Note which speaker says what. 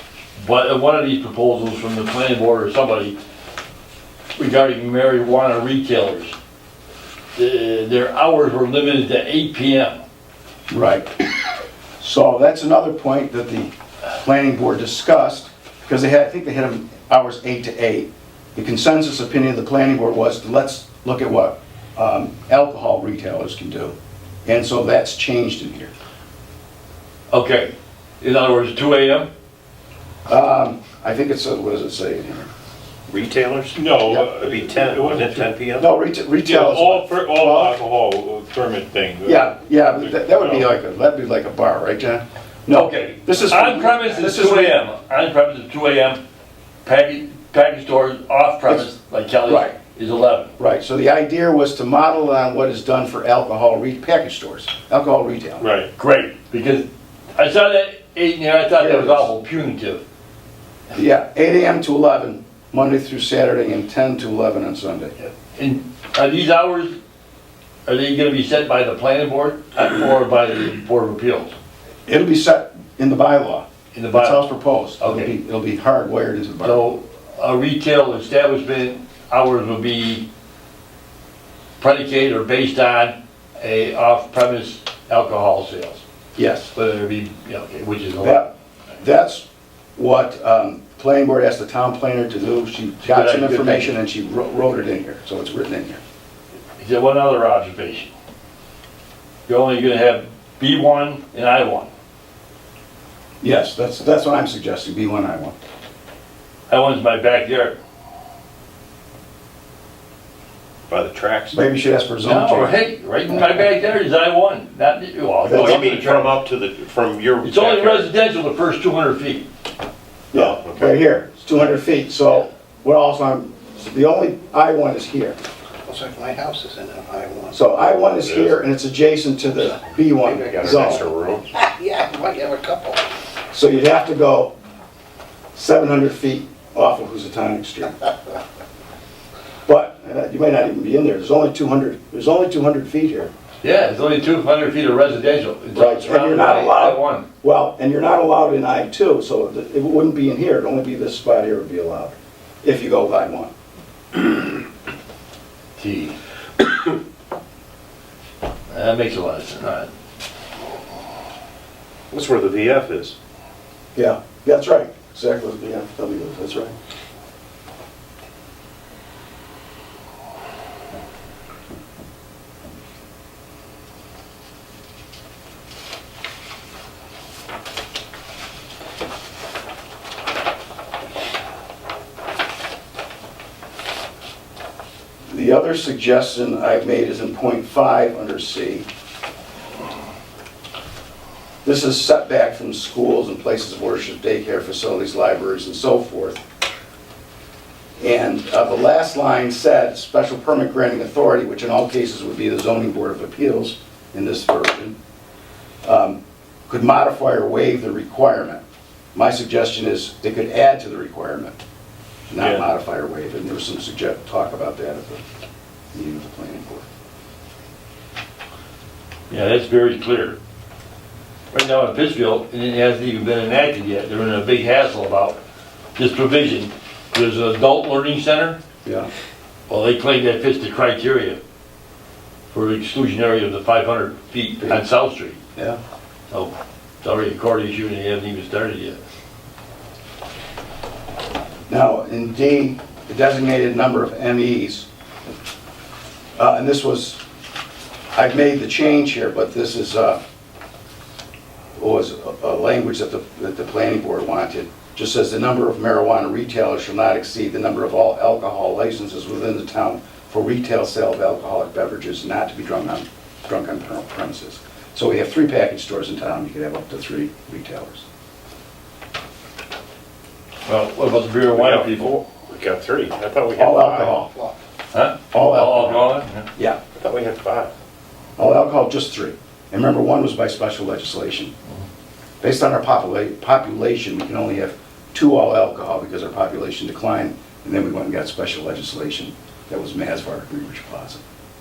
Speaker 1: but in one of these proposals from the planning board or somebody regarding marijuana retailers, the- their hours were limited to eight PM.
Speaker 2: Right. So that's another point that the planning board discussed, because they had, I think they had them hours eight to eight. The consensus opinion of the planning board was, let's look at what um, alcohol retailers can do. And so that's changed in here.
Speaker 1: Okay, in other words, two AM?
Speaker 2: Um, I think it's, uh, what does it say in here?
Speaker 3: Retailers?
Speaker 4: No.
Speaker 2: Yeah,
Speaker 4: uh,
Speaker 3: It'd be 10,
Speaker 4: it wasn't
Speaker 3: wasn't it 10 p.m.?
Speaker 2: No, retail,
Speaker 4: Yeah,
Speaker 2: retail. is-
Speaker 4: all, per- all
Speaker 2: Well-
Speaker 4: alcohol permit thing.
Speaker 2: Yeah, yeah, but that that would be
Speaker 4: No.
Speaker 2: like, a that'd be like a bar, right, John? No,
Speaker 1: Okay.
Speaker 2: this is.
Speaker 1: On premise is
Speaker 2: this is-
Speaker 1: two AM, on premise is two AM, package, package stores, off premise, like Kelly's,
Speaker 2: Right.
Speaker 1: is eleven.
Speaker 2: Right, so the idea was to model on what is done for alcohol re, package stores, alcohol retail.
Speaker 4: Right.
Speaker 1: Great, because I saw that eight in there, I thought that was awful punitive.
Speaker 2: Yeah, 8 AM to 11, Monday through Saturday, and 10 to 11 on Sunday.
Speaker 1: And are these hours, are they gonna be set by the planning board or by the board of appeals
Speaker 2: It'll be set in the bylaw.
Speaker 1: in the
Speaker 2: That's how
Speaker 1: bylaw?
Speaker 2: it's proposed. It'll
Speaker 1: Okay.
Speaker 2: be, it'll be hardwired into the bylaw.
Speaker 1: So a retail establishment hours will be predicated or based on a off-premise alcohol sales,
Speaker 2: Yes.
Speaker 1: whether it be, you know, which is eleven.
Speaker 2: That, that's what, um, planning board asked the town planner to do. She got
Speaker 1: Good
Speaker 2: some
Speaker 1: idea.
Speaker 2: information and she wro- wrote it in here, so it's written in here.
Speaker 1: Is there one other observation? You're only gonna have B one and I one.
Speaker 2: Yes, that's, that's what I'm suggesting, B1, I1.
Speaker 1: I one's my backyard.
Speaker 3: By the tracks?
Speaker 2: Maybe you should ask for a zone
Speaker 1: No,
Speaker 2: change.
Speaker 1: Oh, hey, right in my backyard is I one, not, well,
Speaker 2: That's-
Speaker 1: no,
Speaker 3: Oh, You
Speaker 1: up to
Speaker 3: mean
Speaker 1: the
Speaker 3: from
Speaker 1: track.
Speaker 3: up to the, from your...
Speaker 1: It's only
Speaker 3: backyard?
Speaker 1: residential the first two hundred feet.
Speaker 2: Yeah,
Speaker 3: okay.
Speaker 2: right here, it's 200 feet, so we're also, on- the only I1 is here.
Speaker 5: Also, if my house is in an I one.
Speaker 2: So I1 is here, and it's adjacent to the
Speaker 3: Maybe I
Speaker 2: B1
Speaker 3: got an extra
Speaker 2: zone.
Speaker 3: room.
Speaker 5: Yeah, we might have a couple.
Speaker 2: So you'd have to go 700 feet off of Housatonic Street. But uh, you might not even be in there, there's only 200, there's only 200 feet here.
Speaker 1: Yeah, it's only two hundred feet of residential. It's
Speaker 2: Right, and you're
Speaker 1: surrounded
Speaker 2: not
Speaker 1: by
Speaker 2: allowed-
Speaker 1: I1.
Speaker 2: Well, and you're not allowed in I2, so it it wouldn't be in here, it'd only be this spot here would be allowed, if you go with I1.
Speaker 1: Gee. That makes a lot of sense, all right.
Speaker 3: That's where the VF is.
Speaker 2: Yeah, that's right, exactly, yeah, W, that's right. The other suggestion I've made is in point five under C. This is setback from schools and places of worship, daycare facilities, libraries, and so forth. And uh, the last line said, "Special permit granting authority," which in all cases would be the zoning board of appeals in this version, um, "could modify or waive the requirement." My suggestion is they could add to the requirement, not
Speaker 4: Yeah.
Speaker 2: modify or waive. And there was some suggest, talk about that at the meeting of the planning board.
Speaker 1: Yeah, that's very clear. Right now in Pittsfield, and it hasn't even been enacted yet, they're in a big hassle about this provision. There's an adult learning center,
Speaker 2: Yeah.
Speaker 1: well, they claim that fits the criteria for exclusionary of the five hundred feet on South Street. Oh,
Speaker 2: Yeah.
Speaker 1: So, it's already a court issue and they haven't even started yet.
Speaker 2: Now, in D, the designated number of MEs, uh, and this was, I've made the change here, but this is, uh, was a a language that the, that the planning board wanted. Just says the number of marijuana retailers shall not exceed the number of all alcohol licenses within the town for retail sale of alcoholic beverages not to be drunk on, drunk on premises. So we have three package stores in town, you could have up to three retailers.
Speaker 1: Well, what about the beer and wine people?
Speaker 3: We got three. I thought we had five.
Speaker 2: All alcohol,
Speaker 5: Well,
Speaker 1: Huh?
Speaker 2: All
Speaker 1: alcohol? yeah.
Speaker 2: yeah.
Speaker 3: I thought we had five.
Speaker 2: All alcohol, just three. And remember, one was by special legislation. Based on our popula- population, we can only have two all alcohol because our population declined, and then we went and got special legislation that was Masvar, Greenwich Plaza.